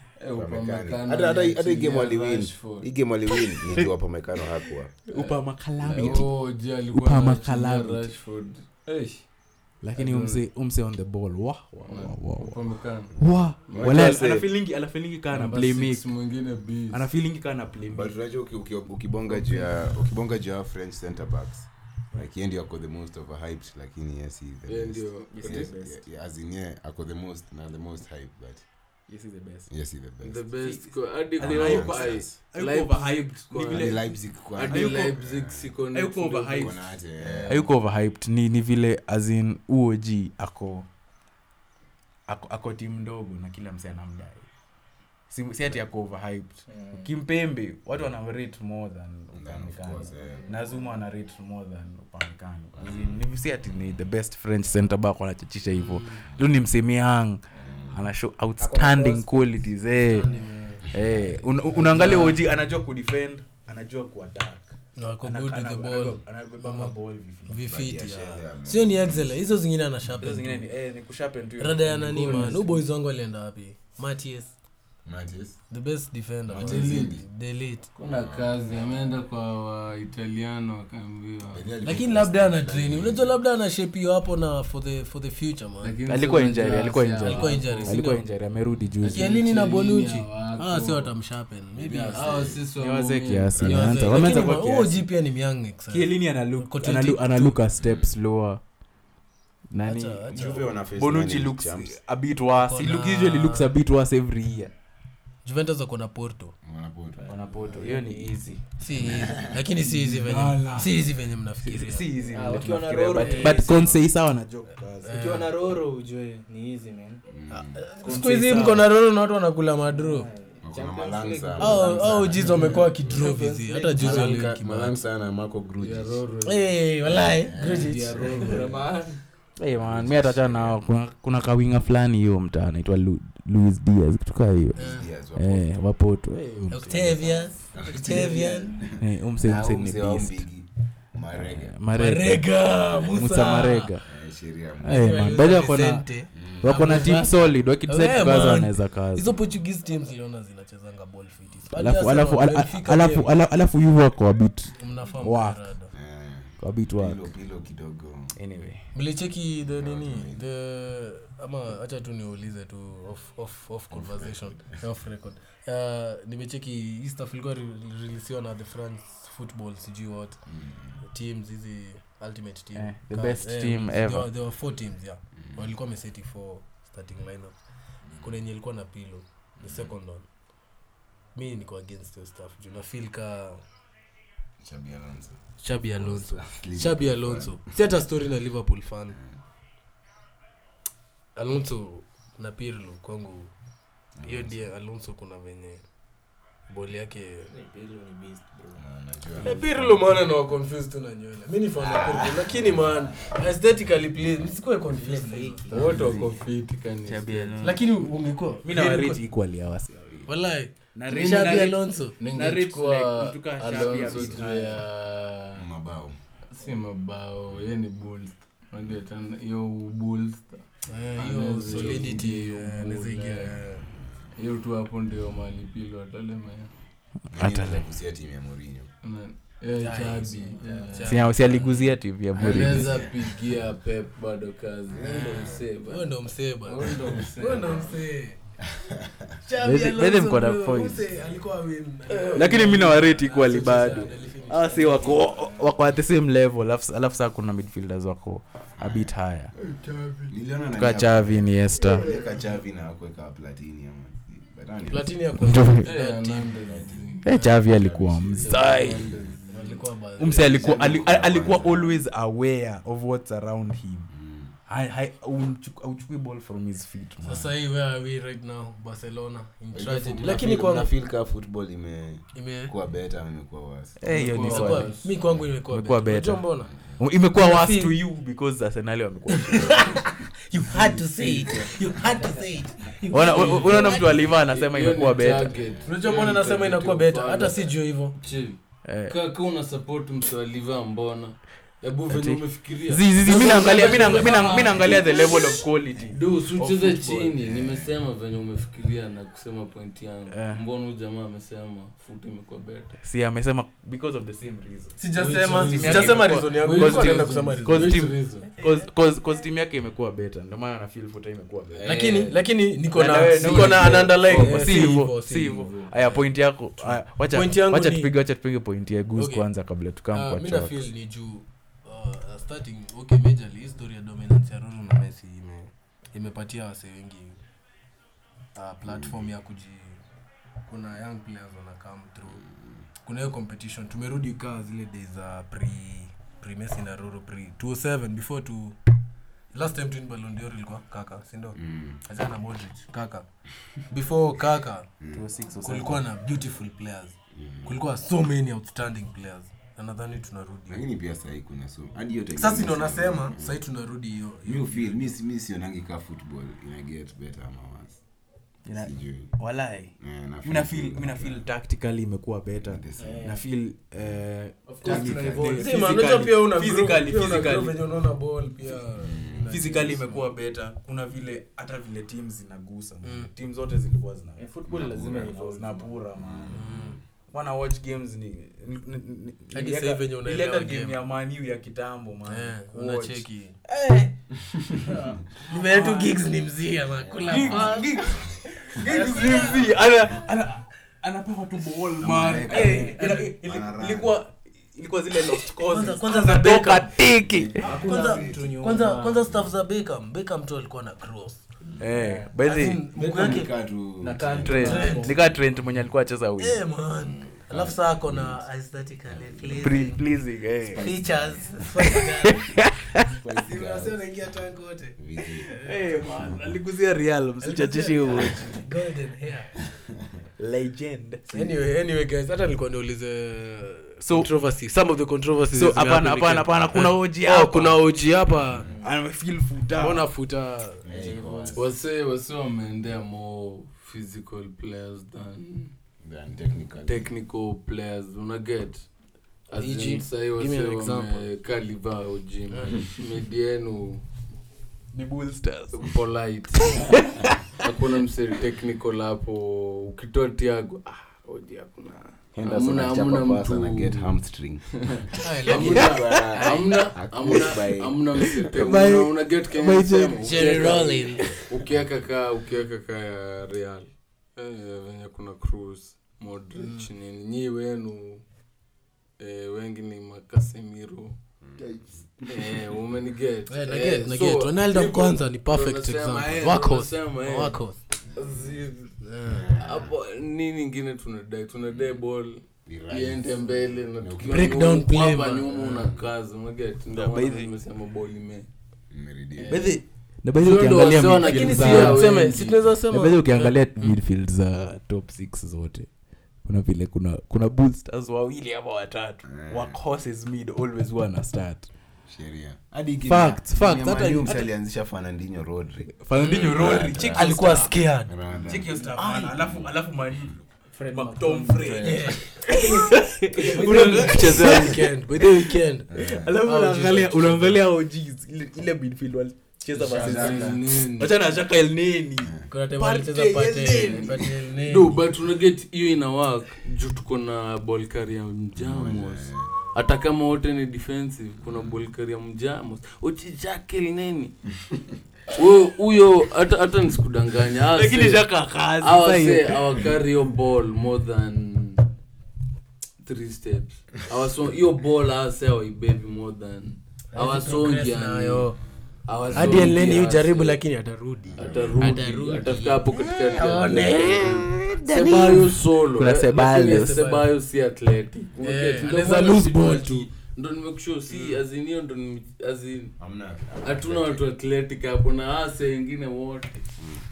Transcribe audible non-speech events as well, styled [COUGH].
Eh, Upamecano Hata- hata hii- hata hii game aliachilia waliwin Rashford. hii game waliwin nijua pamekano hakuwa upa makalamity Oh, je, alikuwa Upama anaachilia calamity. Rashford. Eish, lakini umse umse on the ball wa wa wa wa wa Upamecano. wa Wajua wala say- ana feeling ana feeling kana Number play six make mwingine beast. ana feeling kana play but make unajua uki- uki- ukibonga juu ya- ukibonga juu ya french center backs like yeye ndio ako the most overhyped lakini yes he is the Yeye best. Eh, ndio- Yes, the yeah, yeah, as in yeah, ako the most na the most hype but yes he the best The best kwa- hadi And kwa- hayuko- ai- hayuko Leipzig overhyped ni kwa- Hadi vile leipzig kwa- hadi hayuko- Leipzig siko next hayuko level. overhyped. kuna ate, yeah. hayuko overhyped ni ni vile as in uog ako ako, ako timu ndogo na kila mse anamdai si, si ati ako overhyped kimpembe watu wanarate more than Then, of upamecano course, Mm. yeah. Mm. na zuma anarate more than upamecano As in, ni si ati ni the best french center back wanachachisha hivyo tu ni msemiang Mm. ana show outstanding qualities eh. Eh, una- unaangalia og anajua kudefend anajua kuattack Na wako Ana- good with ana- the ana- ball. anabeba maball vifaa. vifiti Yeah, ah. yeah, man. sio ni excel hizo zingine Hizo zingine anashapa ni- eh, ni kusharpen tu hiyo. rada ya nani Goal man is- huu boys wangu alienda wapi matias Matis. the best defender Matias man. Indy. The elite. kuna kazi ameenda kwa waitaliano akaambiwa But yeah, lakini labda ana treni unajua labda ana shepio hapo na for the, for the future man Lakini Alikuwa sasa injury, unajua alikuwa Asia injury. alikuwa wako. injury si alikuwa ndio? injury amerudi juzi kielini na bonuchi Chiellini hawako. ah sio watamshapen maybe Pia hao hao si sisi Ni wa wazee Mumias. kiasi, ni wameanza- wazee. wameanza Lakini kwa ma- kiasi. OG pia ni young ex- Chiellini ana look- Kote ana look- tiki- ana look a step slower. Nani- Acha- acha. Juve wana face Bonucci nani? looks Champs. a bit worse. He look- usually looks a bit worse every year. juventus wako na porto Wanapoto. Wanapoto, hiyo ni easy. si hizi lakini si hizi venye Ala. si hizi venye Si- mnafikiria si easy vile wakiwa na tunafikiria, Roro, but- eh, but easy. Conse is sawa na joke. ukiwa na roro ujue ni easy man siku hizi mko na roro na watu wanakula madro Kuna Malangsa. Oh, au jizi wamekuwa wakidro hizi hata juzi Malangsa- waliweki Malangsa na Marco Grujic. Eh, walai Grujic. Hey man, mi atachana nao kuna, kuna kawinga fulani hiyo mtaa anaitwa Lu- Luis Diaz kutoka hiyo Yes, wa- eh, wapoto Eh, um- Octavian, Octavian, eh, umse Na umse huyu ni mzee wao beast. Mbigi. Marega. Marega. Marega, Musa Musa Marega Eh, sheria mzee. Eh, man, bado wako na- Vicente. wako na team solid Eh, wakidecide kaza man. wanaweza kaza hizo portuguese teams iliona zinachezanga ball fit Is- Alafu- Aliasema, alafu- ala- Benfica alafu game, ala- alafu yuvo ako wabit mnafaa Wak. mkarada. Eh, wabit pilo- wak pilo kidogo. anyway mlicheki the nini the ama hacha tu niulize tu off, off, off conversation off record uh, nimecheki east africa rilisiwa na the france football sijui what Mm. teams hizi ultimate team Eh, the Ka- best eh, team there ever. Mm. were- there were four teams yeah walikuwa wameseti for starting lineup kuna yenye ilikuwa na pilo the Mm. second one mi niko against hiyo stuff juu nafil ka Xabi Alonso. chabi alonso shabi alonso si hata story na liverpool fan alonso na pirlo kwangu hiyo ndiye alonso kuna venye boli yake Eh, pirlo maana na confused tu na nywele mi ni fan wa pirlo lakini man aesthetically please msikuwe confused wote wako fit kanisa lakini ungekuwa mi nawariti equally hawa si wawili. walai Na Remy- na Xabi Re- Alonso Na Rips ningechukua like mtu kaa Xabi Alonso Abid. juu ya mabao si mabao ye ni bulls unajua tena hiyo bulls Eh, hiyo Anaweza solidity ingia, eh, anaweza ingia, boli, eh. hiyo tu hapo ndio mali pilo atalema atakusia timu ya morinho Yeah, eh, chabi yeah. Si hao- si aliguzia timu ya Mourinho. anaweza pigia pep bado kazi Wewe ndo msee bana. Wewe ndo msee bana. Wewe Wewe ndo msee. ndo msee. Xabi Let- let them Alonso got a bro, point. msee alikuwa win. Eh. lakini mi nawareti equally Sasa bado alifinish. Ah, si wako wako at the same level alafu alafu saa kuna midfielders wako a bit higher niliona tuka chavi ni esta naweka chavi na kuweka platini ama but ah, ni- Platini ako- Ndio. Eh, Hernandez. eh, chavi alikuwa mzai Walikuwa baadhi. umse alikuwa ali- a- alikuwa always aware of what's around him Mm. Hai- hai- haumchu- hauchukui ball from his feet man. sasa hii where are we right now barcelona in tragedy Lakini Lakini kwa kwa- nafeel ka football imekuwa ime better ama imekuwa worse. Eh, hiyo ni Imekuwa- swali. Imekuwa- mi kwangu imekuwa Imekuwa better. better. Unajua mbona Um, imekuwa worse Nafeel- to you because Arsenal wamekuwa you had to say it you had to say it Unaona- un- unaona mtu aliva anasema Hiyo ni imekuwa better target. unajua Hiyo mbona ni nasema target inakuwa ya beta ufala. hata si juu hivyo Chill. Eh. kaka una support msaliva mbona hebu Ati- venye umefikiria Zi- zi- zi, mi naangalia- mi naang- mi naang- mi naangalia the level of quality du siucheze chini eh. nimesema venye umefikiria na kusema point yangu Eh. mbona huyu jamaa amesema fut imekuwa beta si amesema because of the same reason Sijasema- Which is- sijasema reason yangu. Which Nilikuwa is- naenda kusema reason. Cause Which team- reason? Cause- cause- cause timu yake imekuwa beta ndio maana nafeel futa imekuwa beta lakini lakini niko Eh. Na wewe- na na niko wewe- na an underline Oh, Eh, si hivyo, si hivyo. hivyo. aya point yako aya, wacha Point yangu wacha ni- tupige wacha tupige point ya goose Okay. kwanza kabla tukam Ah, kwa mi chalk. nafeel ni juu uh, starting okay majorly history ya dominance ya Ruru na Messi ime imepatia wasee wengi uh, platform ya kuji kuna young players wana come through kuna hiyo competition tumerudi kaa zile days za pre pre Messi na Ruru pre 2007 before to last time twin Ballon d'Or ilikuwa kaka si ndio Mm. Azana Modric kaka before kaka 206 or kulikuwa na beautiful players Mm. kulikuwa so many outstanding players na nadhani tunarudi Mm. lakini pia sahii kuna so hadi hiyo sasa teknolojia- ndo nasema sahii tunarudi hiyo Mm. Mi hufeel- mi si- mi sionangi ka football ina get better ama worse. Sijui. walai Eh, na mi nafeel feel- mi nafeel tactically imekuwa better the same. na feel eh, Si, man, unajua pia una groove, physically, pia una physically. Mm. groove yenye unaona ball pia physically imekuwa beta kuna vile hata vile tim zinagusa mm. tim zote zilikuwa zina eh, football lazima hivyo zinapura man Mm. wana watch games ni ni- ni- ni- Hadi nilieka- sasa hivi yenye unaelewa nilieka game game. ya maniu ya kitambo man Eh, Kuwatch. [LAUGHS] unacheki Eh, nimeetu gigs [LAUGHS] ni mzia nakula gigs ni mzee. Ana- ana- anapewa tu ball man Eh, ila- ila- Anarara. ilikuwa ilikuwa zile lost Kwanza- causes kwanza za toka Beckham. tiki kwanza kwanza kwanza staff za Beckham Beckham tu alikuwa na cross eh by the mguu yake Kaa tu- Trent. nikaa trend mwenye alikuwa acheza wing eh man alafu saa ako na aesthetic Pre- pleasing eh features [LAUGHS] Spicy girls. unasema naingia tangu wote Vizi. Eh, man, aliguzia real msichachishi golden hair legend anyway anyway guys hata nilikuwa niulize So- so controversy some of the controversies so zime happen hapana hapana weekend. hapana kuna oji Oh, hapa kuna oji hapa anafeel futa mbona futa wase wase wameendea more physical players than Than technical. technical players unaget E.g., E give me an example. kaliva ujim [LAUGHS] medienu ni bull stars polite hakuna mse technical hapo ukitoa tiago ah, oji hakuna Henderson Hamna- akichapa hamna pasi mtu- ana get [LAUGHS] hamstring. Yaani, Hamna- Accomplished by- hamna- hamna mse technical. Una- una get Kenya msemo, Jerry ukiweka- Rollins ukiweka ka ukiweka ka ya real eh, venye kuna cruz modric Mm. nini nyi wenu eh, wengi ni Mm. makasemiro eh, umeniget Eh, na Eh, get- na so, get. Ronaldo people kwanza ni perfect wanasema, example. eh, Workhorse. wanasema, eh, wako zi- hapo nini ingine tunadai tunadai ball iende mbele na tukiwa Break nyuma, down play, kwamba man. nyuma una kazi unaget ndio Yeah, by maana the- nimesema ball ime Meridian. na by the way Sio ndo ukiangalia wasio midfield lakini za- sio- na wengi. Eh. situnaweza by the way ukiangalia midfield za top 6 zote kuna vile kuna kuna bullstars wawili ama watatu workhorses mid always huwa na start sheria hadi Facts, facts, hata- hata- alianzisha fanandinho rodri Fernandinho Rodri, check your alikuwa staff. scared Check your staff, man. Alafu- alafu Man U. Ma- Tom Fred. [LAUGHS] weekend by the weekend Alafu unaangalia- unaangalia OGs, ile- ile midfield walicheza versus- wachana na Shaka El Neni. kuna time Partey, alicheza yes, Partey, nini? Partey, nini? do but unaget hiyo ina work juu tuko na bolkaria mjamos Mm. hata kama wote ni defensive kuna bolkaria mjamos uchijakel [LAUGHS] neni Huyo- huyo hata hata nisikudanganya hawa Lakini se- Shaka akazi, hawa sasa hiyo. se awakari hiyo ball more than three steps Hawaso- hiyo ball awase awaibebi more than awasongi progress yani. nayo. Hawasongi hadi elneni yu hawase- jaribu lakini atarudi atarudi atafika hapo Aone. katikatisebayo Kuna Ceballos. solosebayo si athletic Eh, Unajua, ndio anaweza maana lose si ball tu- tu. ndo nimekusho si azin hiyo ndo nime- as in, hatuna watu athletic hapo na hase wengine wote